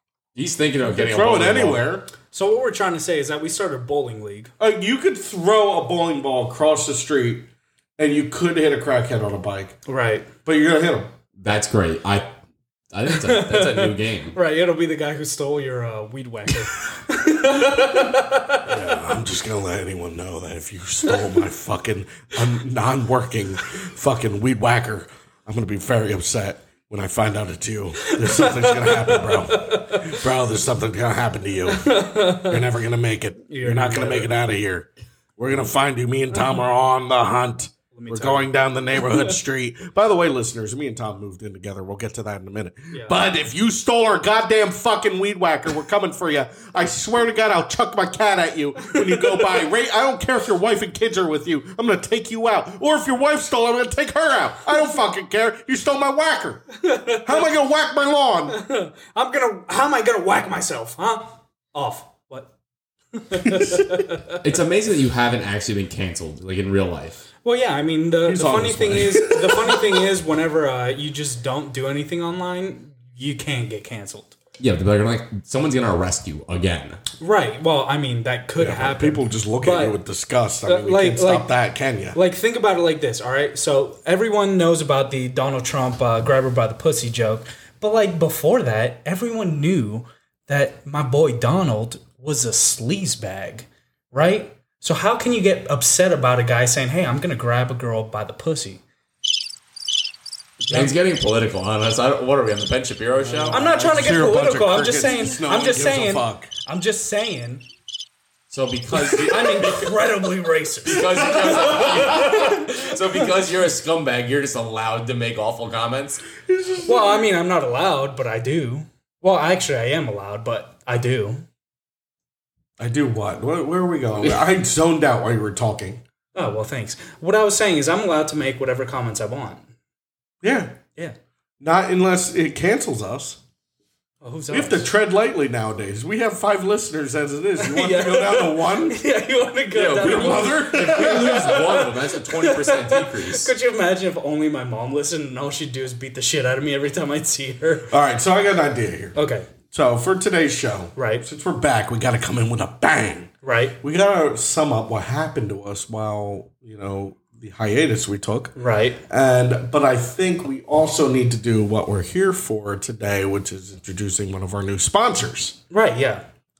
He's thinking of getting a throw it bowling ball. anywhere. So what we're trying to say is that we started a bowling league. Uh, you could throw a bowling ball across the street, and you could hit a crackhead on a bike, Right. but you're gonna hit him. That's great. I, I think that's a, that's a new game. Right. It'll be the guy who stole your uh, weed whacker. I'm just gonna let anyone know that if you stole my fucking un- non-working fucking weed whacker, I'm gonna be very upset when I find out it's you. There's something's gonna happen, bro. Bro, there's something gonna happen to you. You're never gonna make it. You're, not gonna make it out of here. We're gonna find you. Me and Tom are on the hunt. We're going down the neighborhood street. By the way, listeners, me and Tom moved in together. We'll get to that in a minute. But if you stole our goddamn fucking weed whacker, we're coming for you. I swear to God, I'll chuck my cat at you when you go by. Ray, I don't care if your wife and kids are with you. I'm gonna take you out. Or if your wife stole, I'm gonna take her out. I don't fucking care. You stole my whacker. How am I gonna whack my lawn? I'm gonna. How am I gonna whack myself? Huh? Off. What? It's amazing that you haven't actually been canceled, like in real life. Well, yeah. I mean, the, the funny always thing funny. is, the funny thing is, whenever uh, you just don't do anything online, you can get canceled. Yeah, but they're gonna like someone's gonna arrest you again. Right. Well, I mean, that could happen. just look at you But- with disgust. I mean, we like- can't stop like- that, can you? Like, think about it like this, all right? So, everyone knows about the Donald Trump uh, grab her by the pussy joke. But, like, before that, everyone knew that my boy Donald was a sleaze bag, right? So, how can you get upset about a guy saying, hey, I'm going to grab a girl by the pussy? It's getting political on us. I don't, what are we on the Ben Shapiro show? I'm not trying to get You're a bunch of political. I'm just crickets. saying. No I'm one just gives a saying. fuck. I'm just saying. so because I'm incredibly racist. because, because- so because you're a scumbag, you're just allowed to make awful comments. Well, I mean, I'm not allowed, but I do. Well, actually, I am allowed, but I do. I do what? Where, where are we going? I zoned out while you were talking. Oh well, thanks. What I was saying is, I'm allowed to make whatever comments I want. Yeah. Yeah. Not unless it cancels us. Well, who's We have to tread lightly nowadays. We have five listeners as it is. You want Yeah. to go down to one? yeah, you want to go Yeah, down? we the don't- road? If we lose one of them, that's a twenty percent decrease. Could you imagine if only my mom listened and all she'd do is beat the shit out of me every time I'd see her? All right, so I got an idea here. Okay, So for today's show, Right. Since we're back, we got to come in with a bang. right, We got to sum up what happened to us while you know the hiatus we took, right. and but I think we also need to do what we're here for today, which is introducing one of our new sponsors. Right, yeah.